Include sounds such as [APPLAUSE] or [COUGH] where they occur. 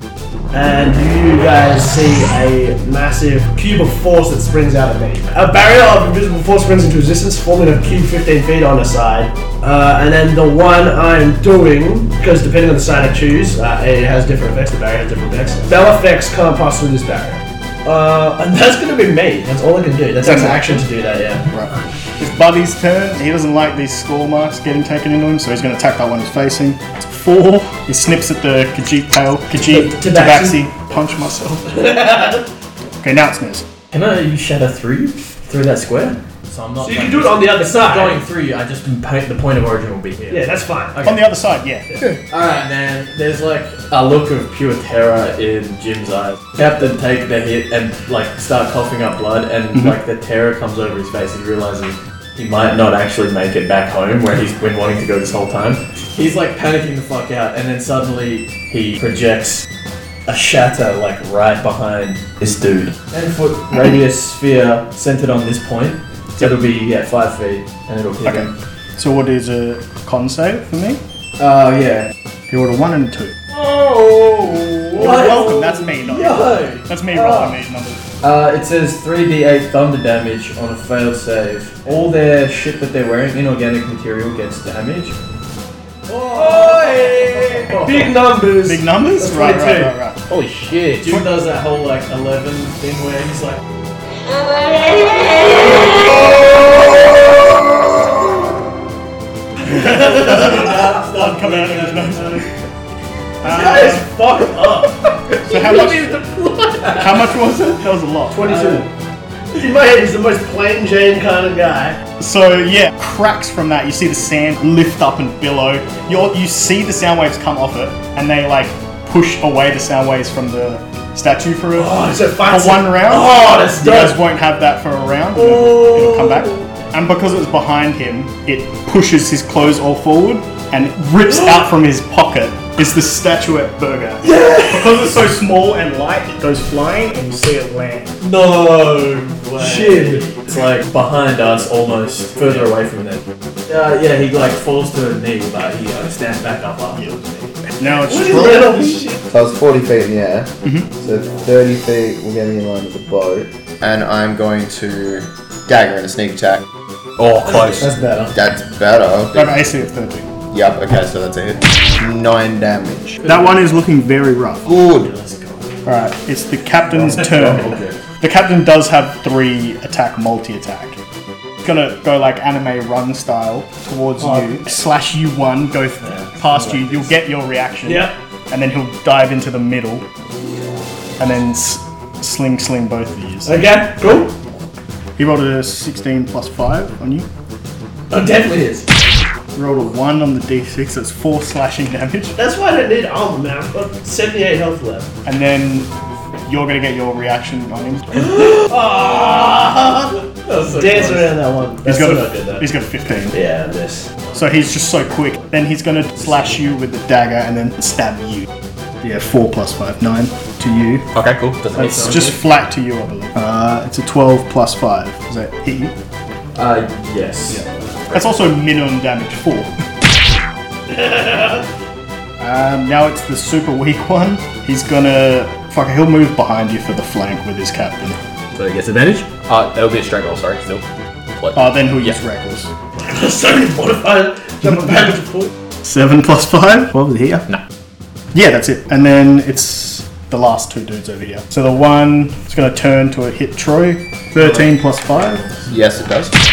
And you guys see a massive cube of force that springs out of me. A barrier of invisible force springs into existence, forming a cube 15 feet on a side. Uh, and then the one I'm doing, because depending on the side I choose, uh, it has different effects. The barrier has different effects. Bell effects can't pass through this barrier. Uh, and [LAUGHS] that's gonna be me. That's all I can do. That's, That's an an action to do that. Yeah. Right. It's Buddy's turn. He doesn't like these score marks getting taken into him, so he's going to attack that one he's facing. It's four. He snips at the Khajiit tail. Khajiit The Tabaxi. Tabaxi. Punch myself. okay, now it's Miz. Can I use shatter through through that square? So I'm not So you can do it on the other side. going through. I just the point of origin will be here. Yeah, that's fine. On the other side, yeah. Alright, man. There's like a look of pure terror in Jim's eyes. Captain take the hit and like start coughing up blood, and like the terror comes over his face. He realizes he might not actually make it back home where he's been wanting to go this whole time. He's like panicking the fuck out, and then suddenly he projects a shatter like right behind this dude. 10 [LAUGHS] foot radius sphere centered on this point. So it'll be yeah five feet, and it'll hit him. So what is a con save for me? Oh yeah. He rolled a one and a two. Oh. You're welcome. That's me. Not Yo. That's me rolling these numbers. Uh, it says 3d8 thunder damage on a failed save. All their shit that they're wearing, inorganic material, gets damage. Big numbers. Big numbers? Right, right, right, right. Holy shit. Jim does that whole like 11 thing where he's like, Blood come out of his nose. That is fucked up. Uh, [LAUGHS] So how much? [LAUGHS] How much was it? That was a lot. Twenty-two. In my head, he's the most plain Jane kind of guy. So yeah, cracks from that. You see the sand lift up and billow. You you see the sound waves come off it, and they like push away the sound waves from the statue for a, Oh, it's a for fancy. one round. Oh, that's you guys dope. Oh. won't have that for a round. It'll, it'll come back. And because it was behind him, it pushes his clothes all forward and rips out from his pocket. It's the statuette burger. Because it's so small and light, it goes flying and you see it land. no way. Shit. It's like behind us almost, further away from them. Uh, yeah, he like falls to a knee, but he uh, stands back up afterwards. Now it's just Little shit. So I was 40 feet in the air. So 30 feet will get me in line with the boat. Mm-hmm. And I'm going to dagger in a sneak attack. Oh, close. That's better. That's better. I have an AC of 13. Yep, okay, so that's a hit. Nine damage. That one is looking very rough. Good. Alright, Uh, it's the captain's [LAUGHS] turn. The captain does have three attack multi attack. Gonna go like anime run style towards Oh, you, slash you one, go th- past you, you'll get your reaction. Yep. And then he'll dive into the middle and then s- sling sling both of you. Okay, cool. He rolled a 16 plus 5 on you. Oh, definitely is. Rolled a one on the d6. That's four [LAUGHS] slashing damage. That's why I don't need armor, man. I've got 78 health left. And then you're gonna get your reaction on him. Dance around that one. That's He's got, still a, not good, though. he's got a 15. Yeah, miss. So he's just so quick. Then he's gonna slash you with the dagger and then stab you. Yeah, 4 plus 5, 9 to you. Okay, cool. Doesn't make It's just flat to you, I believe. Uh, it's a 12 plus 5. Does that hit you? Uh, yes. That's also minimum damage 4. um, now it's the super weak [LAUGHS] one. He's gonna. Fuck, he'll move behind you for the flank with his captain. So it gets advantage. Uh, that'll be a straight Oh, roll. Sorry, still. What? Oh, then he'll use Reckless. so modified. Jump [LAUGHS] back to full. 7 plus 5. What was it here? No. Yeah, that's it. And then it's the last two dudes over here. So the one is going to turn to hit Troy. 13 plus 5. Yes, it does.